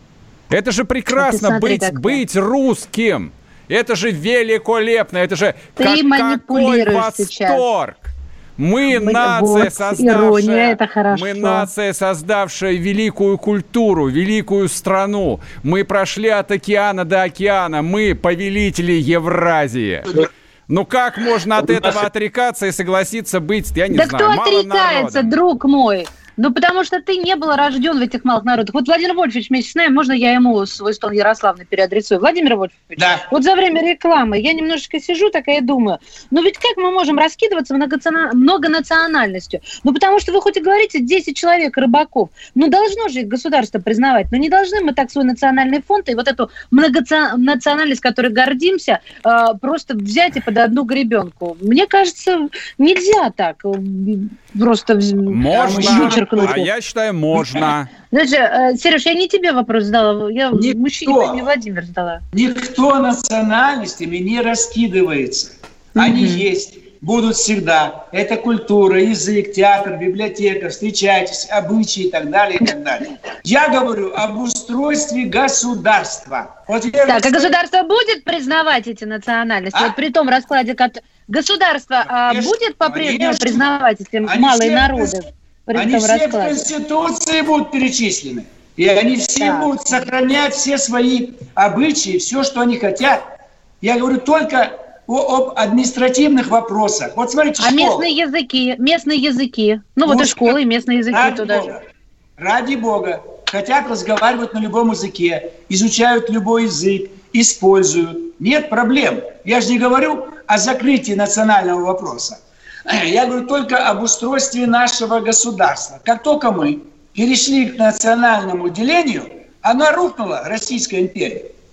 Это же прекрасно смотри, быть, быть русским. Это же великолепно. Это же Ты как, какой восторг. Сейчас. Мы, нация, вот, создавшая, ирония, это хорошо. мы нация, создавшая великую культуру, великую страну. Мы прошли от океана до океана. Мы повелители Евразии. Ну как можно от этого отрекаться и согласиться быть, я не да знаю, Да кто отрекается, народом? друг мой? Ну, потому что ты не был рожден в этих малых народах. Вот Владимир Вольфович вместе с нами, можно я ему свой стол Ярославный переадресую? Владимир Вольфович, да. вот за время рекламы я немножечко сижу такая и думаю, ну ведь как мы можем раскидываться многонациональностью? Ну, потому что вы хоть и говорите 10 человек рыбаков, ну, должно же их государство признавать, но не должны мы так свой национальный фонд и вот эту многонациональность, которой гордимся, а, просто взять и под одну гребенку. Мне кажется, нельзя так просто Можно, подчеркнуть. А я считаю, можно. Даже, э, Сереж, я не тебе вопрос задала, я Никто. мужчине не Владимир задала. Никто национальностями не раскидывается. Они mm-hmm. есть, будут всегда. Это культура, язык, театр, библиотека, встречайтесь, обычаи и так далее, и так далее. Я говорю об устройстве государства. Вот так, а государство будет признавать эти национальности? А? Вот при том раскладе, как государство а, конечно, будет по-прежнему признавать эти они малые все, народы? При они все раскладе? в Конституции будут перечислены. И они все да. будут сохранять все свои обычаи, все, что они хотят. Я говорю только о, об административных вопросах. Вот смотрите, А школа. местные языки, местные языки. Ну вот, вот и школы, и местные языки ради туда Бога, же. Ради Бога. Хотят разговаривать на любом языке, изучают любой язык, используют. Нет проблем. Я же не говорю о закрытии национального вопроса. Я говорю только об устройстве нашего государства. Как только мы перешли к национальному делению, она рухнула, Российская империя.